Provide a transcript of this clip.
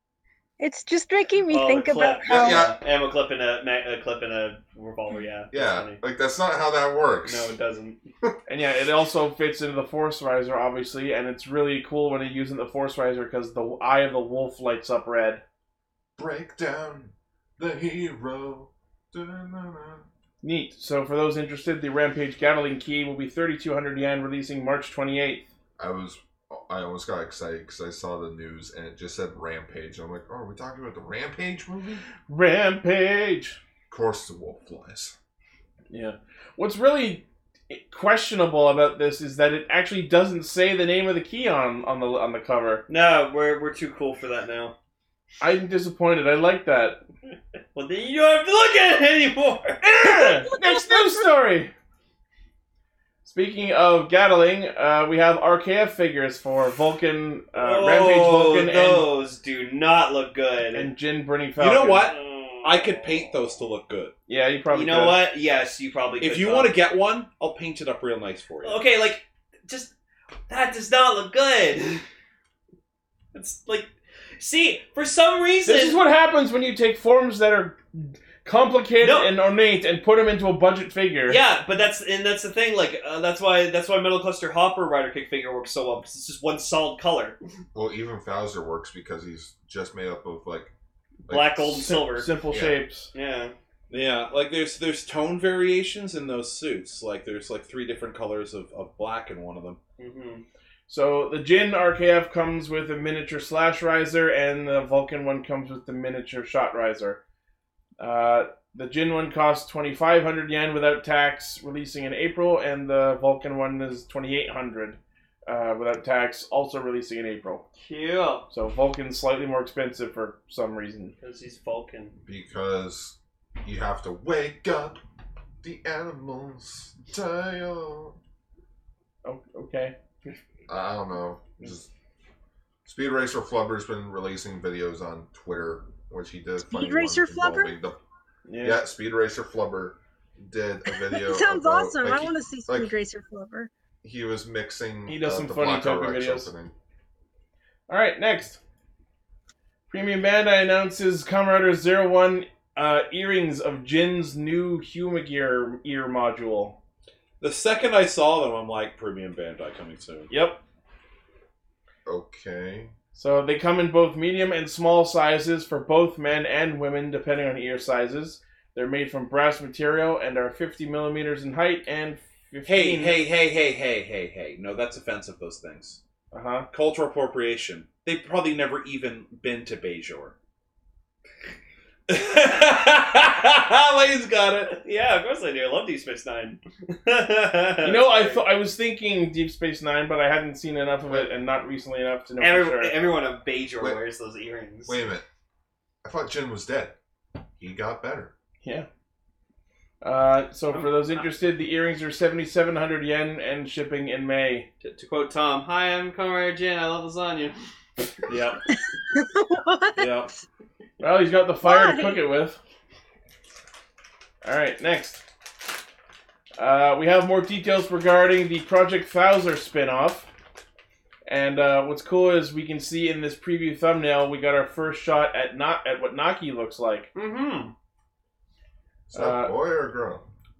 it's just making me Oh, think the clip. about how Yeah. ammo clip in a, ma- a clip in a revolver. Yeah. that's Yeah, funny. like that's not how that works. No, it doesn't. And yeah, it also fits into the force riser, obviously, and it's really cool when it uses the force riser because the eye of the wolf lights up red. Break down the hero. Da-na-na. Neat. So for those interested, the Rampage Gatling key will be 3,200 yen, releasing March 28th. I was I almost got excited because I saw the news and it just said Rampage. I'm like, oh, are we talking about the Rampage movie? Of Rampage. course, the wolf flies. Yeah. What's really questionable about this is that it actually doesn't say the name of the key on on the on the cover. No, we're we're too cool for that now. I'm disappointed. I like that. Well, then you don't have to look at it anymore. Next news story. Speaking of Gatling, uh, we have RKF figures for Vulcan, uh, Rampage oh, Vulcan, those do not look good. and, and Jin Burning You Falcon. know what? Oh. I could paint those to look good. Yeah, you probably you know could. what? Yes, you probably. If you want to get one, I'll paint it up real nice for you. okay, like just that does not look good. It's like, see, for some reason, This is what happens when you take forms that are complicated No. and ornate and put them into a budget figure. Yeah, but that's and that's the thing. Like uh, that's why that's why Metal Cluster Hopper Rider Kick figure works so well because it's just one solid color, Well, even Fowler works because he's just made up of like, like black, gold, and Sim- silver. Simple Yeah. shapes. Yeah, Yeah, like there's there's tone variations in those suits. Like there's like three different colors of, of black in one of them. hmm So the Jin RKF comes with a miniature slash riser, and the Vulcan one comes with the miniature shot riser. Uh, the Jin one costs 2,500 yen without tax, releasing in April, and the Vulcan one is 2,800 uh, without tax, also releasing in April. cute So Vulcan's slightly more expensive for some reason. because he's Vulcan. because you have to wake up the animals. Die off. Oh, okay. I don't know. Just Speed Racer Flubber's been releasing videos on Twitter, which he did. funny Speed Racer ones Flubber? involving The, yeah, Speed Racer Flubber did a video. It sounds about- awesome. like, I want to see Speed like- Racer Flubber. He, he was mixing. He does uh, some the funny Black typing Orex videos. opening. All right, next. Premium Bandai announces Comrade Zero One uh, earrings of Jin's new Huma Gear ear module. The second I saw them, I'm like premium Bandai coming soon. Yep. Okay. So they come in both medium and small sizes for both men and women, depending on ear sizes. They're made from brass material and are 50 millimeters in height and 15. Hey, hey, hey, hey, hey, hey, hey. No, that's offensive. Those things. Uh huh. Cultural appropriation. They've probably never even been to Bejor. Lane's got it. Yeah, of course I do. I love Deep Space Nine. You you know, I thought I was thinking Deep Space Nine, but I hadn't seen enough of it and not recently enough to know Every, for sure. everyone on Bajor Wait. wears those earrings. Wait a minute. I thought Jin was dead. He got better. Uh, so for those interested, the earrings are 7,700 yen and shipping in May. To, to quote Tom, "Hi, I'm Comrade Jin. I love lasagna." Yep. What? Yep. Well, he's got the fire to Why? cook it with. All right, next. Uh, we have more details regarding the Project Fowler spin-off. And uh, what's cool is we can see in this preview thumbnail we got our first shot at not at what Naki looks like. Mm-hmm. Is that Uh, boy or girl?